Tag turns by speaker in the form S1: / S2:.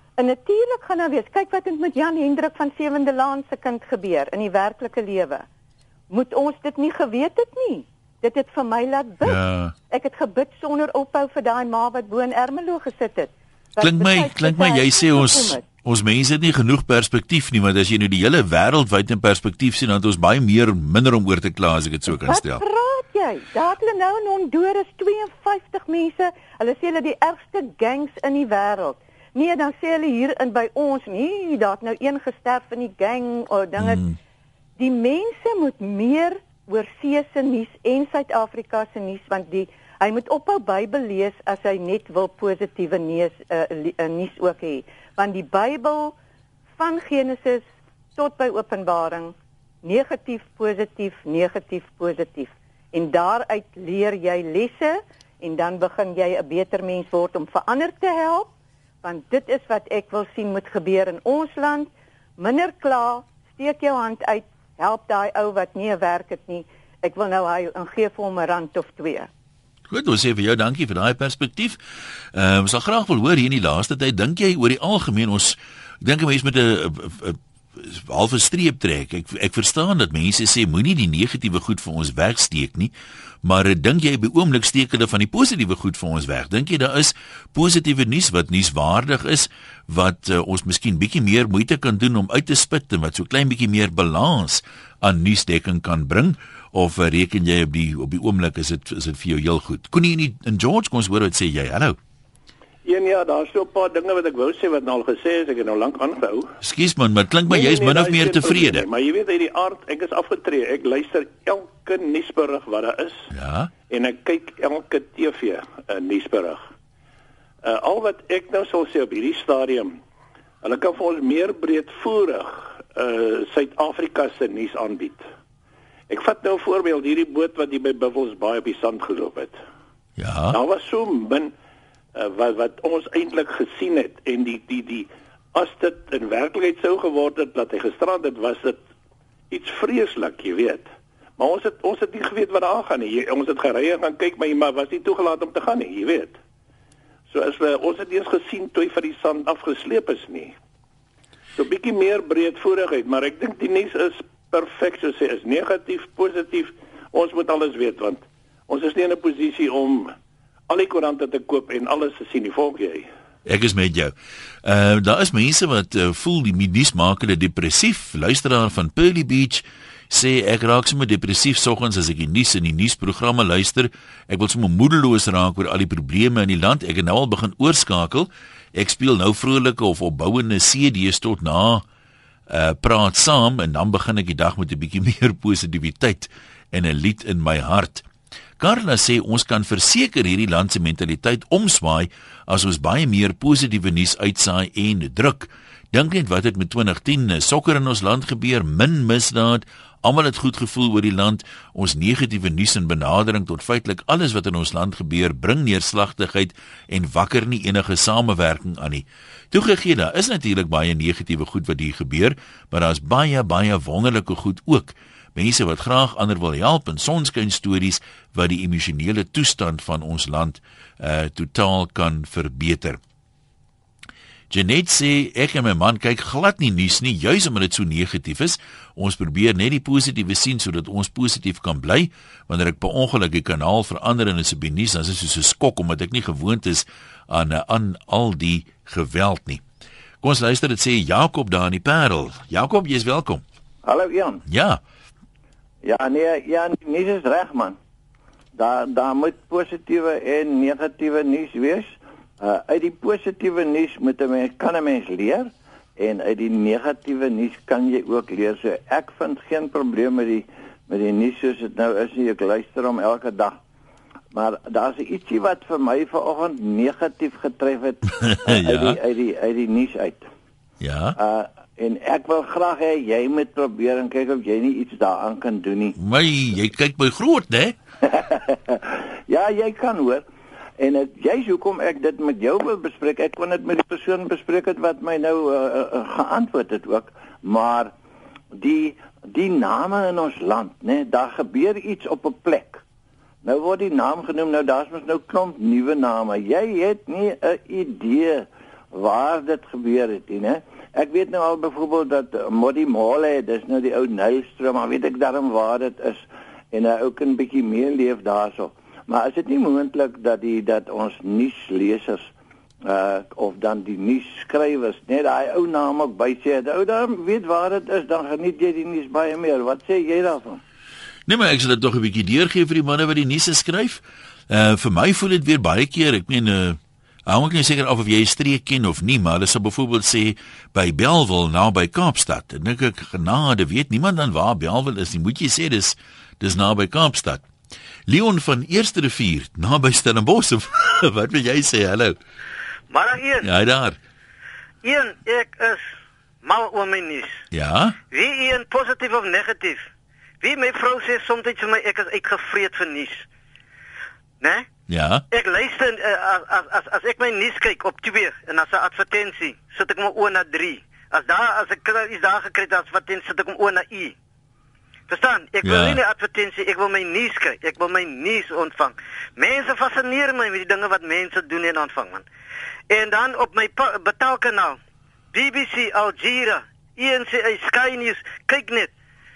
S1: En natuurlik gaan nou wees, kyk wat het met Jan Hendrik van Sewende Laan se kind gebeur in die werklike lewe. Moet ons dit nie geweet het nie. Dit het vir my laat bid. Ja. Ek het gebid sonder ophou vir daai ma wat bo in Ermelo gesit het.
S2: Klink my, klink my jy sê ons ons mense het nie genoeg perspektief nie, want as jy nou die hele wêreld wyd in perspektief sien, dan het ons baie meer minder om oor te kla as ek dit so kan stel.
S1: Wat praat jy? Daar het hulle nou in Honduras 52 mense. Hulle sê hulle die ergste gangs in die wêreld. Nee, dan sê hulle hier in by ons, nee, daar het nou een gesterf in die gang of dinge. Mm. Die mense moet meer oor see se nuus en Suid-Afrika se nuus want die hy moet ophou Bybel lees as hy net wil positiewe nuus uh, uh, nuus ook hê want die Bybel van Genesis tot by Openbaring negatief positief negatief positief. En daaruit leer jy lesse en dan begin jy 'n beter mens word om verander te help want dit is wat ek wil sien moet gebeur in ons land. Minder kla steek jou hand uit help daai ou wat nie 'n werk het nie. Ek wil nou hy en gee vir hom 'n rand of twee
S2: Goed, ons sê vir jou dankie vir daai perspektief. Ehm um, ons sal graag wil hoor hier in die laaste tyd dink jy oor die algemeen ons dink 'n mens met 'n halfe streep trek. Ek ek verstaan dat mense sê moenie die negatiewe goed vir ons wegsteek nie, maar dink jy by oomblik steek hulle van die positiewe goed vir ons weg? Dink jy daar is positiewe nuus wat nuuswaardig is wat uh, ons miskien bietjie meer moeite kan doen om uit te spit en wat so klein bietjie meer balans aan nuusdekking kan bring? Of uh, reken jy op die op die oomblik is dit is dit vir jou heel goed. Koenie in, in George kom ons hoor wat sê jy. Hallo.
S3: Een ja, daar's so 'n paar dinge wat ek wou sê wat nou al gesê is, ek het nou lank aangehou.
S2: Skus man, maar klink my nee, jy's nee, min of meer tevrede.
S3: Nie, maar jy weet uit die aard, ek is afgetree. Ek luister elke nuusberig wat daar is.
S2: Ja.
S3: En ek kyk elke TV 'n uh, nuusberig. Uh, al wat ek nou sal sê op hierdie stadium, hulle kan vir ons meer breedvoerig uh Suid-Afrika se nuus aanbied. Ek vat nou 'n voorbeeld hierdie boot wat hier by Buffels Bay op die sand geloop het.
S2: Ja.
S3: Daar was so min uh, wat wat ons eintlik gesien het en die die die as dit in werklikheid sou geword het dat hy gestrand het, was dit iets vreeslik, jy weet. Maar ons het ons het nie geweet wat daar aangaan nie. Ons het gery en gaan kyk, maar maar was nie toegelaat om te gaan nie, jy weet. So as we ons het eers gesien toe hy vir die sand afgesleep is nie. So bietjie meer breedvoerigheid, maar ek dink die nuus is perfek so sê is negatief, positief. Ons moet alles weet want ons is nie in 'n posisie om al die koerante te koop en alles te sien nie, volg jy?
S2: Ek is met jou. Uh daar is mense wat uh, voel die nuus maak hulle depressief. Luisteraar van Pearly Beach sê ek raak sommer depressief soggens as ek die nuus in die nuusprogramme luister. Ek wil sommer moedeloos raak oor al die probleme in die land. Ek het nou al begin oorskakel. Ek speel nou vrolike of opbouende CD's tot na uh praat saam en dan begin ek die dag met 'n bietjie meer positiwiteit en 'n lied in my hart. Carla sê ons kan verseker hierdie land se mentaliteit omswaai as ons baie meer positiewe nuus uitsaai en druk. Dink net wat het met 2010 sokker in ons land gebeur, min misdaad, Almal het goed gevoel oor die land. Ons negatiewe nuus en benadering tot feitelik alles wat in ons land gebeur, bring neerslagtigheid en wakker nie enige samewerking aan nie. Toegegee, daar is natuurlik baie negatiewe goed wat hier gebeur, maar daar's baie baie wonderlike goed ook. Mense wat graag ander wil help en sonskyn stories wat die emosionele toestand van ons land uh totaal kan verbeter. Janet sê ek en my man kyk glad nie nuus nie, juis omdat dit so negatief is. Ons probeer net die positiewe sien sodat ons positief kan bly. Wanneer ek per ongeluk die kanaal verander en dit is op die nuus, dan is dit so 'n skok omdat ek nie gewoond is aan aan al die geweld nie. Kom ons luister dit sê Jakob daar in die Parel. Jakob, jy's welkom.
S4: Hallo Jan.
S2: Ja.
S4: Ja, nee, ja, nuus is reg man. Daar daar moet positiewe en negatiewe nuus wees. Uh uit die positiewe nuus moet 'n mens kan 'n mens leer en uit die negatiewe nuus kan jy ook leer. So ek vind geen probleem met die met die nuus soos dit nou is nie. Ek luister hom elke dag. Maar daar's ietsie wat vir my vanoggend negatief getref het ja. uit die uit die uit die nuus uit.
S2: Ja.
S4: Uh en ek wil graag hê jy moet probeer en kyk of jy nie iets daaraan kan doen nie.
S2: My, jy kyk my groot, né?
S4: ja, jy kan hoor. En dit jy's hoekom ek dit met jou wil bespreek. Ek kon dit met die persoon bespreek het wat my nou uh, uh, geantwoord het ook, maar die die name in ons land, né, nee, daar gebeur iets op 'n plek. Nou word die naam genoem, nou daar's mos nou klomp nuwe name. Jy het nie 'n idee waar dit gebeur het nie, né? Ek weet nou al byvoorbeeld dat Modi Mole, dis nou die ou Nylstroom, maar weet ek darm waar dit is en hy ook 'n bietjie meer leef daarso. Maar is dit nie moontlik dat die dat ons nuuslesers uh of dan die nuusskrywers net daai ou naam ook by sê, ou dan weet waar dit is, dan geniet jy die nuus baie meer. Wat sê jy daarvan?
S2: Nee, maar ek sal dit tog 'n bietjie deurgee vir die manne wat die nuus skryf. Uh vir my voel dit weer baie keer, ek meen uh Hou ek nie seker of jy streek ken of nie, maar hulle sal byvoorbeeld sê by Belwel naby Kaapstad. En dink ek genade, weet niemand dan waar Belwel is nie. Moet jy sê dis dis naby Kaapstad. Leon van Eerste Rivier naby Stellenbosch. Wat wil jy sê? Hallo.
S5: Maar hier.
S2: Ja, daar.
S5: Een, ek is mal oor my nuus.
S2: Ja.
S5: Wie een positief of negatief? Wie my vrou sê soms vir my ek is uitgevreet vir nuus. Né? Nee?
S2: Ja.
S5: Ek luister uh, as as as ek my nuus kyk op TV en as 'n advertensie, sit ek my oë na 3. As daar as ek is daar gekry dat advertensie sit ek my oë na U. Verstaan? Ek wil ja. nie 'n advertensie, ek wil my nuus kry. Ek wil my nuus ontvang. Mense fascineer my met die dinge wat mense doen en ontvang man. En dan op my betaalkanaal BBC Al Jazeera, ENCA Sky News, kyk net.